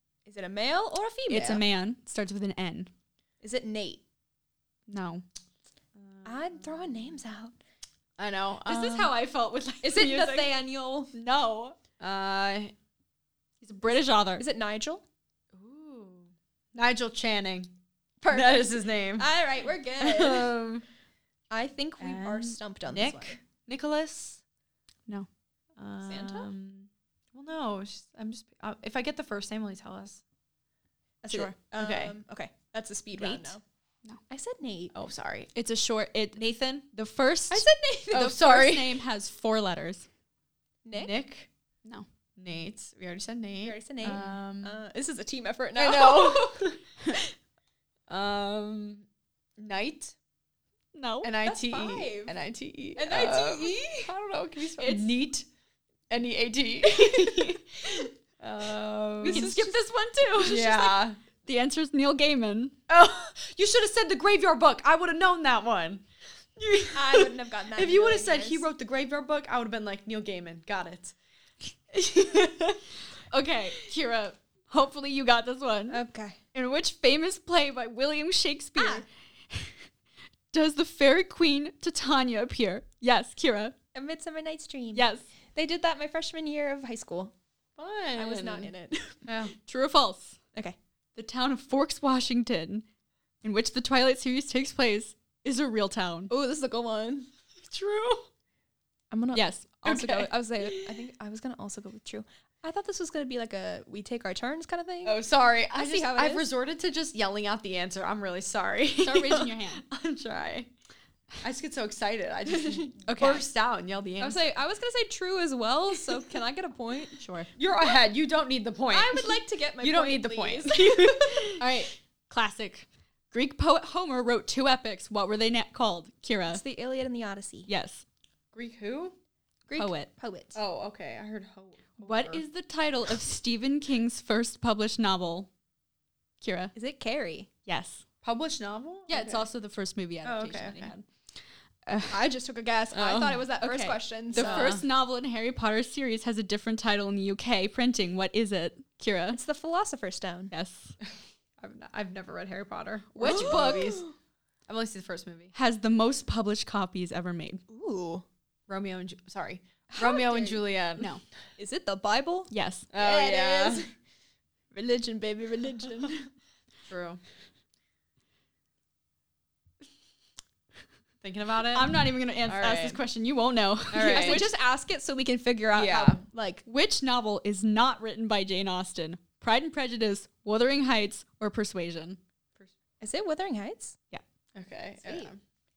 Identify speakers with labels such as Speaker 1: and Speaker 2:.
Speaker 1: is it a male or a female?
Speaker 2: It's a man. Starts with an N.
Speaker 1: Is it Nate?
Speaker 2: No.
Speaker 3: Mm.
Speaker 1: I'm throwing names out.
Speaker 3: I know. um,
Speaker 2: This is how I felt with like
Speaker 1: Is it
Speaker 2: music.
Speaker 1: Nathaniel?
Speaker 2: No.
Speaker 3: Uh,
Speaker 2: He's a British author.
Speaker 1: Is it Nigel?
Speaker 3: ooh, Nigel Channing.
Speaker 1: Perfect.
Speaker 3: That is his name.
Speaker 1: All right, we're good.
Speaker 3: Um,
Speaker 1: I think we are
Speaker 3: And
Speaker 1: stumped on this one.
Speaker 3: Nick, Nicholas.
Speaker 2: No.
Speaker 1: Santa?
Speaker 3: Um, Well, no. she's- I'm just. Uh, if I get the first name, will you tell us?
Speaker 1: That's it.
Speaker 2: Sure.
Speaker 3: Okay.
Speaker 1: Um, okay. That's a speed round
Speaker 3: Nate?
Speaker 1: now.
Speaker 2: No.
Speaker 1: I said Nate.
Speaker 3: Oh, sorry.
Speaker 2: It's a short. It
Speaker 3: Nathan.
Speaker 2: the first.
Speaker 1: I said Nate.
Speaker 2: the
Speaker 3: Oh, sorry.
Speaker 2: First name has four letters.
Speaker 1: Nick.
Speaker 3: Nick.
Speaker 2: No.
Speaker 3: Nate. We already said Nate.
Speaker 1: We already said Nate.
Speaker 3: Um,
Speaker 1: Uh, this is a team effort now.
Speaker 3: I know. um, Knight.
Speaker 2: No.
Speaker 3: N I
Speaker 1: Oh, that's
Speaker 3: T E.
Speaker 1: five.
Speaker 3: N I T E.
Speaker 1: N I T E?
Speaker 3: Um, I don't know. Can you spell
Speaker 1: It's-
Speaker 3: neat? N E A T. Um,
Speaker 1: We can skip this one too. It's just like-
Speaker 3: Yeah.
Speaker 2: the answer is Neil Gaiman.
Speaker 3: oh, you should have said the Graveyard Book. I would have known that one.
Speaker 1: I wouldn't have gotten that.
Speaker 3: If
Speaker 1: in a
Speaker 3: you would have
Speaker 1: million
Speaker 3: said he
Speaker 1: years.
Speaker 3: wrote the Graveyard Book, I would have been like Neil Gaiman. Got it.
Speaker 2: Okay, Kira. Hopefully you got this one.
Speaker 1: Okay.
Speaker 2: In which famous play by William Shakespeare
Speaker 1: Ah.
Speaker 2: does the fairy queen Titania appear? Yes, Kira.
Speaker 1: A Midsummer Night's Dream.
Speaker 2: Yes.
Speaker 1: They did that my freshman year of high school.
Speaker 3: Fun.
Speaker 1: I was not in it.
Speaker 3: Yeah.
Speaker 2: True or false?
Speaker 1: Okay.
Speaker 2: The town of Forks, Washington, in which the Twilight series takes place, is a real town.
Speaker 1: Oh, this is a good one.
Speaker 3: True.
Speaker 1: I'm gonna
Speaker 2: Yes.
Speaker 1: also
Speaker 3: Okay.
Speaker 1: go. I was like, I think I was gonna also go with true. I thought this was gonna be like a we take our turns kind of thing.
Speaker 3: Oh, sorry. I,
Speaker 1: see
Speaker 3: just,
Speaker 1: how it
Speaker 3: I've
Speaker 1: is.
Speaker 3: resorted to just yelling out the answer. I'm really sorry.
Speaker 2: Start raising your hand.
Speaker 3: I'm trying. I just get so excited. I just
Speaker 2: Okay.
Speaker 3: burst out and yell the
Speaker 1: I was
Speaker 3: answer.
Speaker 1: like, I was gonna say true as well. So can I get a point?
Speaker 2: Sure.
Speaker 3: You're ahead. You don't need the point.
Speaker 1: I would like to get my.
Speaker 3: You
Speaker 1: point,
Speaker 3: don't need the point.
Speaker 1: please.
Speaker 2: All right. Classic. Greek poet Homer wrote two epics. What were they na- called? Kira.
Speaker 1: it's the Iliad and the Odyssey.
Speaker 2: Yes.
Speaker 3: Greek who?
Speaker 1: Greek
Speaker 2: Poet.
Speaker 1: Poet.
Speaker 3: Oh, okay. I heard ho.
Speaker 2: What is the title of Stephen King's first published novel? Kira.
Speaker 1: Is it Carrie?
Speaker 2: Yes.
Speaker 3: published novel?
Speaker 2: Yeah, it's also the first movie adaptation
Speaker 3: Oh, okay,
Speaker 2: that he
Speaker 3: okay.
Speaker 2: had.
Speaker 1: I just took a guess. and I
Speaker 2: Oh,
Speaker 1: thought it was that first
Speaker 2: okay.
Speaker 1: question.
Speaker 2: The
Speaker 1: so-
Speaker 2: first novel in Harry Potter series has a different title in the UK printing. What is it? Kira.
Speaker 1: It's the Philosopher's Stone.
Speaker 2: Yes.
Speaker 3: I've, not, I've never read Harry Potter.
Speaker 2: Which
Speaker 3: Or the
Speaker 2: book?
Speaker 3: movies. I've only seen the first movie.
Speaker 2: Has the most published copies ever made.
Speaker 1: Ooh.
Speaker 3: Romeo and Ju- sorry,
Speaker 1: How
Speaker 3: Romeo and
Speaker 1: dare you.
Speaker 3: Juliet.
Speaker 2: No.
Speaker 1: Is it the Bible?
Speaker 2: Yes.
Speaker 3: Oh
Speaker 1: Yeah,
Speaker 3: yeah,
Speaker 1: it is. Religion, baby, religion.
Speaker 3: true. Thinking about it.
Speaker 2: I'm not even going to answer
Speaker 3: All
Speaker 2: ask this
Speaker 3: right.
Speaker 2: question. You won't know.
Speaker 3: All
Speaker 1: I
Speaker 3: right.
Speaker 1: said just ask it so we can figure out
Speaker 3: Yeah.
Speaker 1: how like
Speaker 2: Which novel is not written by Jane Austen? Pride and Prejudice, Wuthering Heights, or Persuasion?
Speaker 1: is it Wuthering Heights?
Speaker 3: okay.
Speaker 1: Sweet.
Speaker 3: yeah.